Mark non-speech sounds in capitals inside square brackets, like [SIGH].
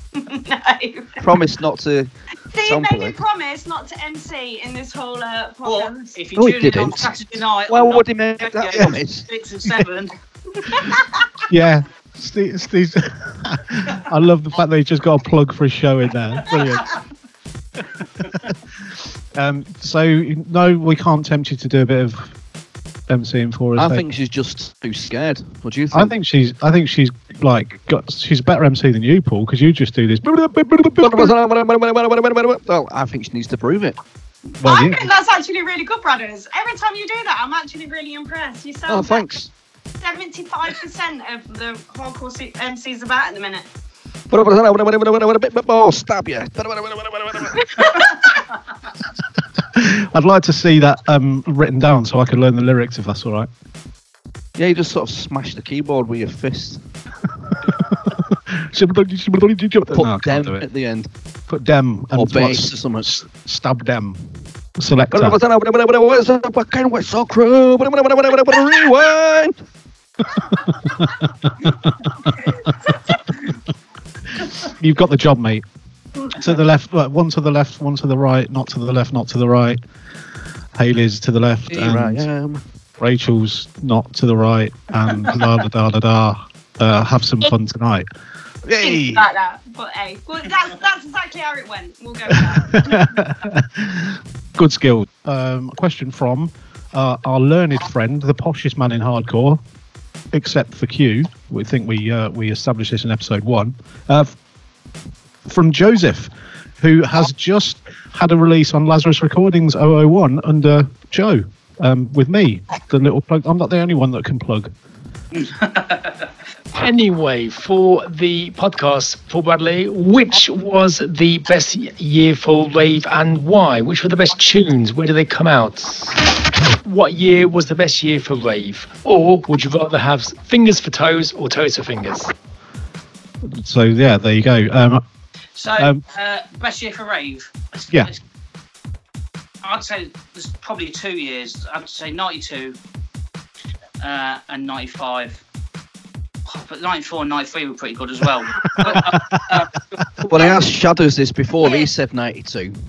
no. Promise not to. See, you Sounds made me like- promise not to MC in this whole uh, Or podcast. if you No, it tune in on didn't. Saturday night, Well, on would he make that Yeah. promise? six and seven, Yeah. Steve, [LAUGHS] Steve's I love the fact that he's just got a plug for a show in there. Brilliant. [LAUGHS] um, so, no, we can't tempt you to do a bit of emceeing for us. I eh? think she's just too scared. What do you think? I think she's. I think she's like got. She's a better MC than you, Paul, because you just do this. [LAUGHS] Well, Well, I think she needs to prove it. I yeah. think that's actually really good, brothers. Every time you do that, I'm actually really impressed. You Oh, sound like thanks. 75% of the hardcore C- MCs about at the minute. Oh, stab you. I'd like to see that um, written down so I could learn the lyrics if that's all right. Yeah, you just sort of smash the keyboard with your fist. Put Put no, I can't down do it. at the end. Put dem and Or what, bass or s- something. s- stab dem. Selector. Rewind. You've got the job, mate. To the left, well, one to the left, one to the right, not to the left, not to the right. Haley's to the left, and Here I am. Rachel's not to the right, and [LAUGHS] la da da da da. Uh, have some fun tonight. Things Yay! like that. But hey, well, that's, that's exactly how it went. We'll go with that. [LAUGHS] Good skill. Um, a question from uh, our learned friend, the poshest man in hardcore, except for Q. We think we uh, we established this in episode one. Uh, f- from Joseph, who has just had a release on Lazarus Recordings 001 under Joe um, with me. The little plug. I'm not the only one that can plug. [LAUGHS] Anyway, for the podcast, Paul Bradley, which was the best year for rave and why? Which were the best tunes? Where do they come out? What year was the best year for rave? Or would you rather have fingers for toes or toes for fingers? So yeah, there you go. Um, So, Um, uh, best year for rave. Yeah. I'd say there's probably two years. I'd say 92 uh, and 95. Oh, But 94 and 93 were pretty good as [LAUGHS] well. but, uh, uh, Well, I asked Shadows this before, but he said 92.